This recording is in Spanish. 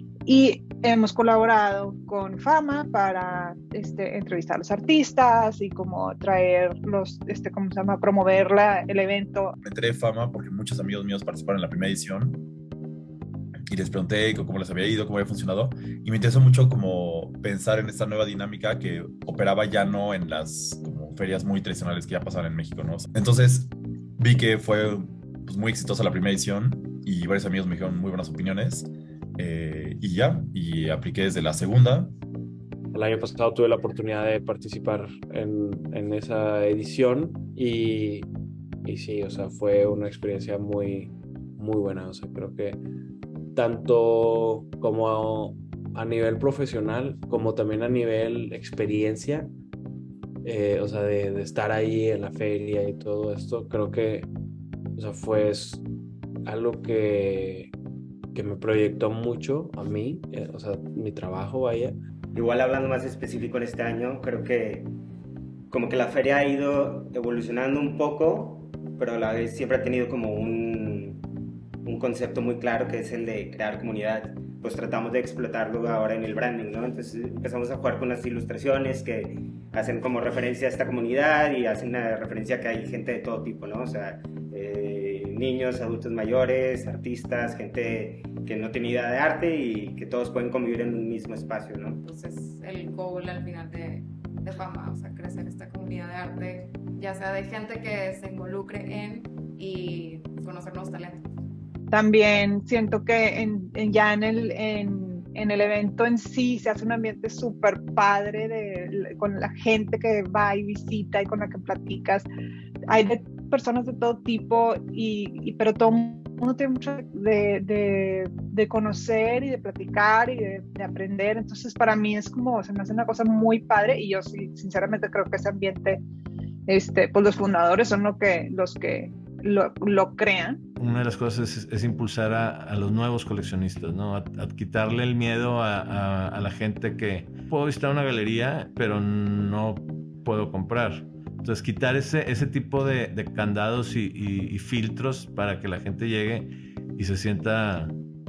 y hemos colaborado con Fama para este, entrevistar a los artistas y como traer los, este, ¿cómo se llama? Promover la, el evento. Me entré Fama porque muchos amigos míos participaron en la primera edición y les pregunté cómo les había ido, cómo había funcionado y me interesó mucho como pensar en esta nueva dinámica que operaba ya no en las como ferias muy tradicionales que ya pasaban en México, ¿no? Entonces vi que fue pues, muy exitosa la primera edición y varios amigos me dijeron muy buenas opiniones eh, y ya, y apliqué desde la segunda. El año pasado tuve la oportunidad de participar en, en esa edición y, y, sí, o sea, fue una experiencia muy, muy buena. O sea, creo que tanto como a, nivel profesional como también a nivel experiencia, eh, o sea, de, de, estar ahí en la feria y todo esto, creo que, o sea, fue algo que, que me proyectó mucho a mí, eh, o sea, mi trabajo, vaya. Igual hablando más específico en este año, creo que como que la feria ha ido evolucionando un poco, pero a la vez siempre ha tenido como un, un concepto muy claro que es el de crear comunidad. Pues tratamos de explotarlo ahora en el branding, ¿no? Entonces empezamos a jugar con las ilustraciones que hacen como referencia a esta comunidad y hacen una referencia que hay gente de todo tipo, ¿no? O sea, eh, niños, adultos mayores, artistas, gente que no tiene idea de arte y que todos pueden convivir en un mismo espacio, ¿no? Entonces, el goal al final de, de Fama, o sea, crecer esta comunidad de arte, ya sea de gente que se involucre en y conocer nuevos talentos. También siento que en, ya en el, en, el evento en sí se hace un ambiente súper padre de, con la gente que va y visita y con la que platicas. Hay de personas de todo tipo, y, pero todo uno tiene mucho de, de, conocer y de platicar y de, de, aprender. Entonces, para mí es como, se me hace una cosa muy padre y yo sí, sinceramente creo que ese ambiente, este, pues los fundadores son que, los que lo, lo crean. Una de las cosas es, impulsar a, a, los nuevos coleccionistas, ¿no? A, quitarle el miedo a, a, la gente que puedo visitar una galería, pero no puedo comprar. Entonces, quitar ese, ese tipo de, de candados y, y, filtros para que la gente llegue y se sienta